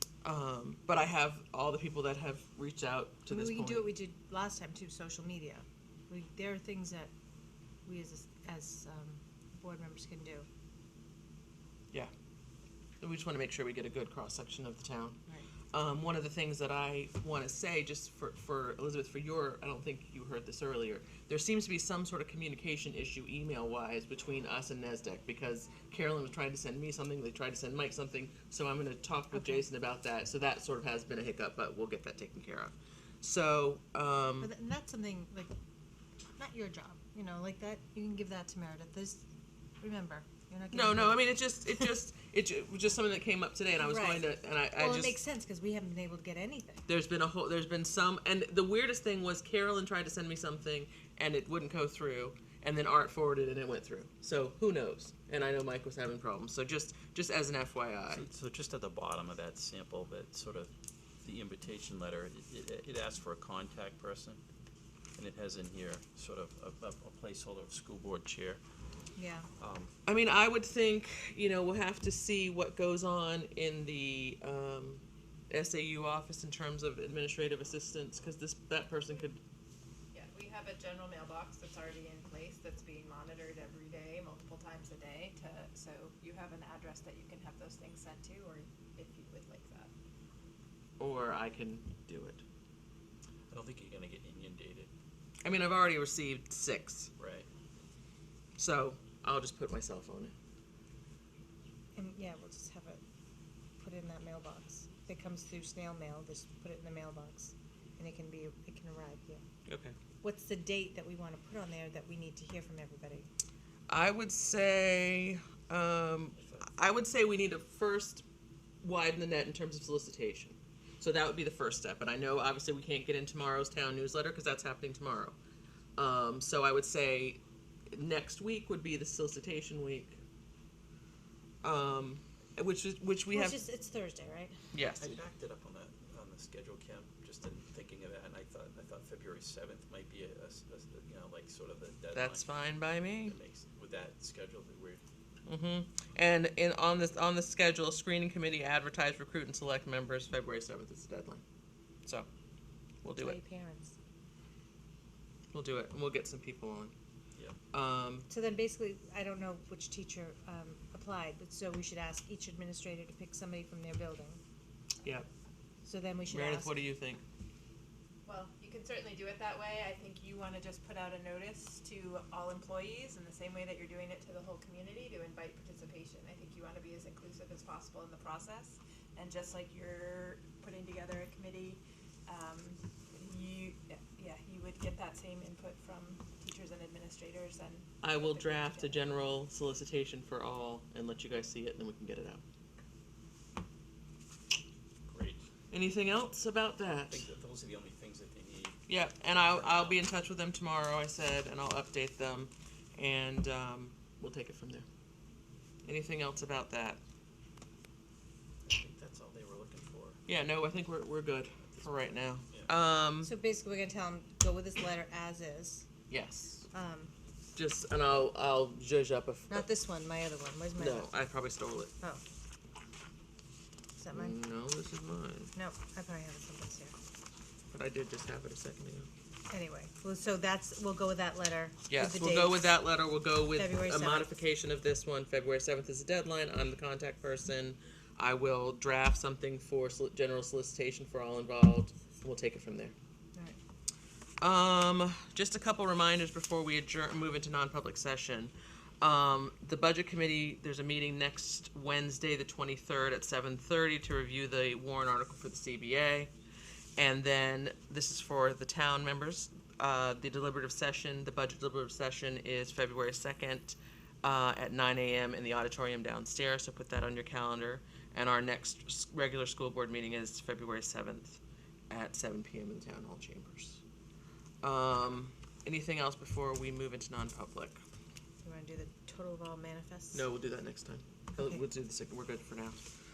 Um, but I have all the people that have reached out to I mean, this we point. can do what we did last time too, social media. We, there are things that we as, as, um, board members can do. Yeah. We just want to make sure we get a good cross section of the town. Right. Um, one of the things that I want to say, just for, for Elizabeth, for your, I don't think you heard this earlier, there seems to be some sort of communication issue email wise between us and NASDAQ because Carolyn was trying to send me something, they tried to send Mike something, so I'm going to talk with Jason about that. So that sort of has been a hiccup, but we'll get that taken care of. So, um, But tha- and that's something like, not your job, you know, like that, you can give that to Meredith. This, remember, you're not. No, giving no. it- I mean, it just, it just, it ju- was just something that came up today, and I was going Right. to, and I, I Well, it just. makes sense because we haven't been able to get anything. there's been a whole, there's been some, and the weirdest thing was Carolyn tried to send me something, and it wouldn't go through, and then Art forwarded, and it went through. So who knows? And I know Mike was having problems. So just, just as an FYI. So- So just at the bottom of that sample, that sort of, the invitation letter, it, it- it asks for a contact person, and it has in here sort of a, a a placeholder of school board chair. Yeah. Um, I mean, I would think, you know, we'll have to see what goes on in the um, SAU office in terms of administrative assistance, because this that person could Yeah, we have a general mailbox that's already in place that's being monitored every day, multiple times a day to, so you have an address that you can have those things sent to or if you would like that. or I can do it. I don't think you're gonna get inundated, I mean, I've already received six. right? So I'll just put my cell phone And yeah, we'll just have it put in that mailbox. If it comes through snail mail, just put it in the mailbox and it can be, it can arrive, yeah. in. Okay. What's the date that we want to put on there that we need to hear from everybody? I would say, um, I would say we need to first widen the net in terms of solicitation. So that would be the first step. And I know obviously we can't get in tomorrow's town newsletter because that's happening tomorrow. Um, so I would say next week would be the solicitation week. Um, which is, which we Well, have, It's just, it's Thursday, right? yes. I backed it up on the, on the schedule, Kim, just in thinking of that, and I thought, I thought February seventh might be a, a s- a s- you know, like sort of the deadline. That's fine by me. That makes, with that schedule that we're, hmm And in on this on the schedule, screening committee advertise, recruit, and select members. February seventh is the deadline, so we'll do Tell it. your parents. We'll do it, and we'll get some people on. Yeah. Um, So then basically, I don't know which teacher um, applied, but so we should ask each administrator to pick somebody from their building. yeah. So then we should Meredith, ask. what do you think? Well, you can certainly do it that way. I think you want to just put out a notice to all employees in the same way that you're doing it to the whole community to invite participation. I think you want to be as inclusive as possible in the process. And just like you're putting together a committee, um, you, yeah, you would get that same input from teachers and administrators and I will draft a general solicitation for all and let you guys see it, and then we can get it out. great, Anything else about I that? think that those are the only things that they need. Yeah, and I'll I'll be in touch with them tomorrow. I said, and I'll update them, and um, we'll take it from there. Anything else about that? I think that's all they were looking for. Yeah, no, I think we're, we're good for right now. Um, So basically, we're gonna tell them, go with this letter as is. yes. Um, Just, and I'll, I'll judge up if. not this one, my other one. Where's my? No, other- I probably stole it. Oh. Is that mine? No, this is mine, No, I probably have it someplace here. but I did just have it a second ago. Anyway, well, so that's, we'll go with that letter. with Yes, the we'll go dates. with that letter, we'll go with February a 7th. modification of this one, February seventh is the deadline, I'm the contact person. I will draft something for soli- general solicitation for all involved, we'll take it from there. Alright. Um, just a couple reminders before we adjourn, move into non-public session. Um, the budget committee, there's a meeting next Wednesday, the twenty-third at seven thirty to review the warrant article for the CBA. And then, this is for the town members, uh, the deliberative session, the budget deliberative session is February second, uh, at nine AM in the auditorium downstairs, so put that on your calendar. And our next s- regular school board meeting is February seventh at seven PM in the town hall chambers. Um, anything else before we move into non-public? You wanna do the total of all manifests? No, we'll do that next time. We'll- Okay. We'll do the second, we're good for now.